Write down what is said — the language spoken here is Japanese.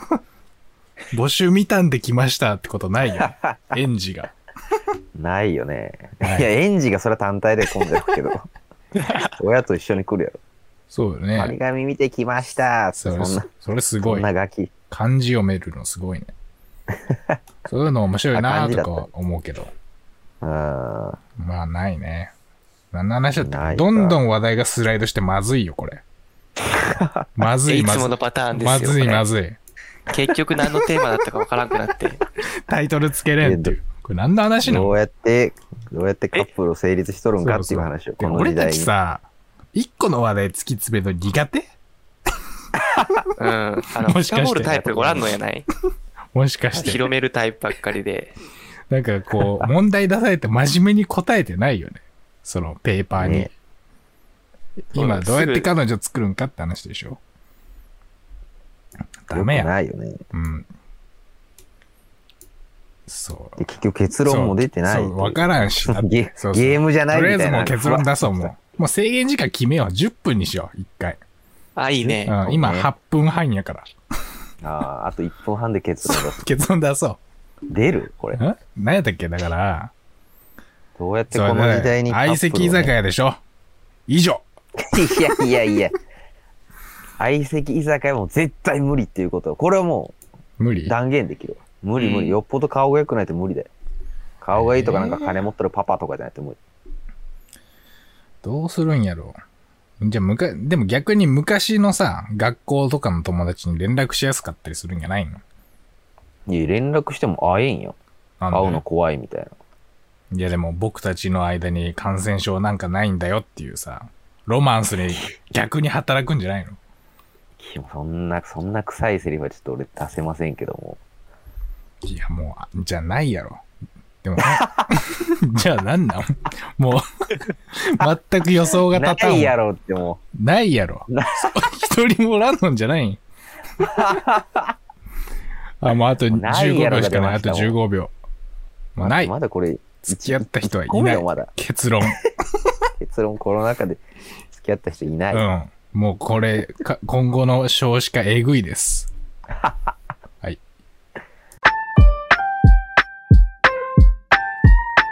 募集見たんで来ましたってことない よ。園児が。ないよね。いないや、園児がそれは単体で混んでるけど。 親と一緒に来るやろ。そうよ張りね。紙見てきましたって、そそれ、んそな、それすそごんい。なガキ。漢字読めるのすごいね。そういうの面白いなぁとあ漢字だか思うけど。うん。あまあ、ないね。何の話だったないかどんどん話題がスライドしてまずいよ、こ れ。まずえい、いまつずもいの。パターンですよ。まずい、これまずい。結局何のテーマだったかわからんくなって。タイトルつけれんっていう。これ何の話なのどうやって、どうやってカップルを成立しとるんかっていう話を、でこの俺時た代ちに。さ、一個の話題突き詰めるの苦手うん。あもの、しかして深掘るタイプご覧のやない。もしかして。広めるタイプばっかりで。なんかこ う、問題出されて真面目に答えてないよね。そのペーパーに。ね今そうどうやってすぐ彼女作るんかって話でしょ。ダメよくや。ないよね。うん。そう。で結局結論も出てなそいというう。そうわからんし。だってゲそうそうゲームじゃないとりあえみたずいもな。う結論出そう、ふわもう。もう制限時間決めよう。10分にしよう、一回。あ、いいね。うん、今そうね8分半やから。ああ、あと1分半で結論出す。結論出そ出るこう。れ。ん何やったっけだから、どうやってそうこの時代にカップルを相ね。席居酒屋でしょ。以上。 いやいやいや。相席居酒屋も絶対無理っていうこと。これはも無理う断言できるわ。無理無うん理。よっぽど顔が良くないと無理だよ。顔がいいとかなんか金持ってるパパとかじゃないと無理。どうするんやろう。じゃあ、むか、でも逆に昔のさ、学校とかの友達に連絡しやすかったりするんじゃないのいや、連絡しても会えんよ。なんで会うの怖いみたいな。いや、でも僕たちの間に感染症なんかないんだよっていうさ、ロマンスに逆に働くんじゃないのいやそんな、そんな臭いセリフはちょっと俺出せませんけども。いや、もうあ、じゃないやろ。で も、じゃあなんなんもう、 全く予想がな立たんわ。いやろってもないや ろ。なそう一人もおらんのんじゃない んあ、もうあとない15やろ秒がしか出ない。まあしたと15秒。う。もうない。まだこれ、付き合った人はいごめなんよ、い。まだ。結論。結論、コロナ禍で付き合った人いない。うん。もうこれ、か今後の少子化えぐい です。はい。